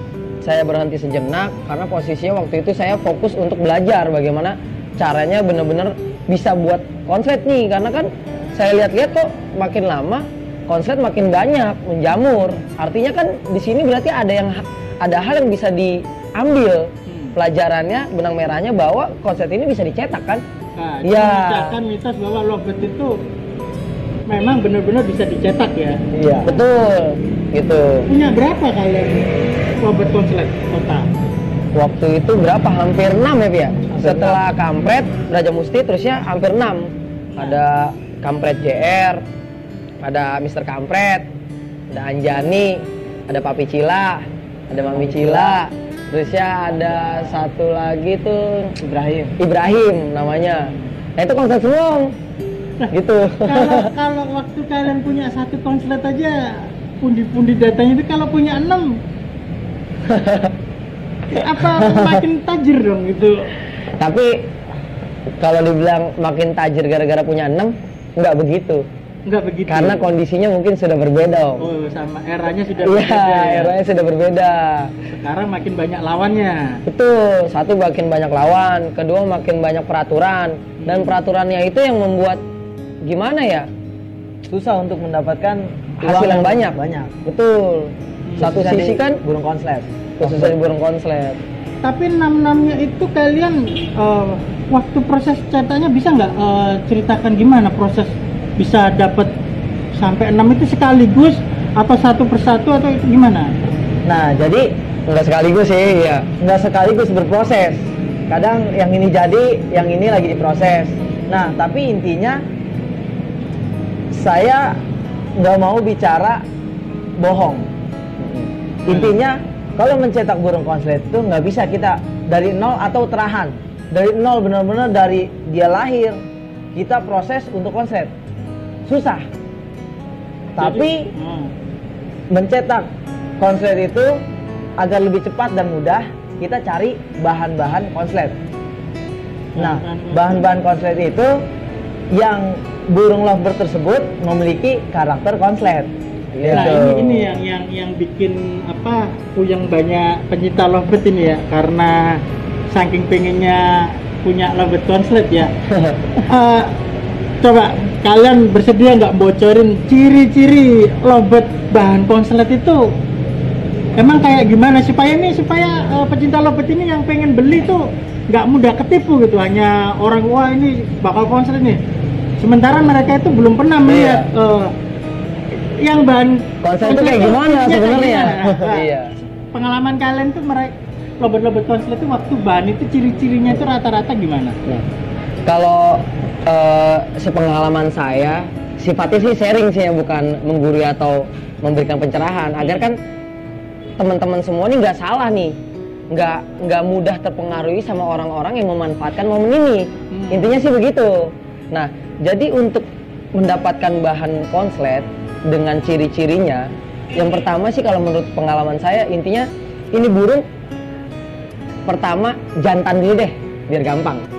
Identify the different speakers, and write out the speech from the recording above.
Speaker 1: saya berhenti sejenak karena posisinya waktu itu saya fokus untuk belajar bagaimana caranya benar-benar bisa buat konslet nih. Karena kan saya lihat-lihat kok makin lama konslet makin banyak menjamur. Artinya kan di sini berarti ada yang ada hal yang bisa diambil.
Speaker 2: Hmm.
Speaker 1: pelajarannya benang merahnya bahwa konslet ini bisa dicetak kan?
Speaker 2: Nah, memecahkan mitos bahwa lobet itu memang benar-benar bisa dicetak ya.
Speaker 3: iya.
Speaker 1: Betul. Gitu.
Speaker 2: Punya berapa kalian lobet konslet total?
Speaker 1: waktu itu berapa? Hampir 6 ya Pia? setelah kampret Raja Musti terusnya hampir 6 ada kampret JR ada Mister Kampret ada Anjani ada Papi Cila ada Mami Cila. Terusnya ada satu lagi tuh
Speaker 3: Ibrahim.
Speaker 1: Ibrahim namanya. Nah itu konsep semua gitu.
Speaker 2: Kalau kalau waktu kalian punya satu konslet aja pundi-pundi datanya itu kalau punya enam. Apa makin tajir dong itu?
Speaker 1: Tapi kalau dibilang makin tajir gara-gara punya 6 nggak begitu.
Speaker 2: Nggak begitu.
Speaker 1: Karena kondisinya mungkin sudah berbeda Om.
Speaker 2: oh sama eranya sudah
Speaker 1: Iya,
Speaker 2: berbeda ya.
Speaker 1: eranya sudah berbeda.
Speaker 2: sekarang makin banyak lawannya.
Speaker 1: Betul, satu makin banyak lawan, kedua makin banyak peraturan, dan peraturannya itu yang membuat gimana ya?
Speaker 3: susah untuk mendapatkan
Speaker 1: Hasil
Speaker 3: uang
Speaker 1: yang banyak.
Speaker 3: banyak
Speaker 1: Betul. Satu
Speaker 3: Khususnya
Speaker 1: sisi
Speaker 3: di
Speaker 1: kan
Speaker 3: burung konslet
Speaker 1: khususnya di burung konslet.
Speaker 2: tapi enam-enamnya itu kalian eh, waktu proses cetaknya bisa nggak eh, ceritakan gimana proses bisa dapat sampai enam itu sekaligus atau satu persatu atau itu gimana?
Speaker 3: Nah, jadi
Speaker 1: Enggak sekaligus sih, ya.
Speaker 3: nggak sekaligus berproses. Kadang yang ini jadi, yang ini lagi diproses. Nah, tapi intinya saya nggak mau bicara bohong. Intinya kalau mencetak burung konslet itu nggak bisa kita dari nol atau terahan. Dari nol benar-benar dari dia lahir kita proses untuk konslet. Susah. Tapi
Speaker 2: hmm.
Speaker 3: mencetak konslet itu agar lebih cepat dan mudah kita cari bahan-bahan konslet. Nah, bahan-bahan konslet itu yang burung lovebird tersebut memiliki karakter konslet.
Speaker 2: Nah
Speaker 3: Gitu.
Speaker 2: ini ini yang yang yang bikin apa yang banyak pencinta lovebird ini ya karena saking pengennya punya lovebird konslet ya. Eh, coba kalian bersedia nggak bocorin ciri-ciri lovebird bahan konslet itu emang kayak gimana supaya ini supaya eh, pecinta lovebird ini yang pengen beli tuh nggak mudah ketipu gitu hanya orang wah ini bakal konslet nih sementara mereka itu belum pernah melihat eh, yang bahan
Speaker 1: Konslet itu kayak gimana sebenarnya?
Speaker 2: gimana. Nah,
Speaker 1: Iya.
Speaker 2: pengalaman kalian tuh mereka lobet-lobet konslet itu waktu bahan itu ciri-cirinya itu rata-rata gimana?
Speaker 1: Nah, kalau eh, sepengalaman saya, sifatnya sih sharing sih ya, bukan menggurui atau memberikan pencerahan. Agar kan teman-teman semua ini nggak salah nih, nggak nggak mudah terpengaruhi sama orang-orang yang memanfaatkan momen ini.
Speaker 2: Hmm.
Speaker 1: Intinya sih begitu. Nah, jadi untuk mendapatkan bahan konslet dengan ciri-cirinya, yang pertama sih kalau menurut pengalaman saya intinya ini burung pertama jantan dulu deh, biar gampang.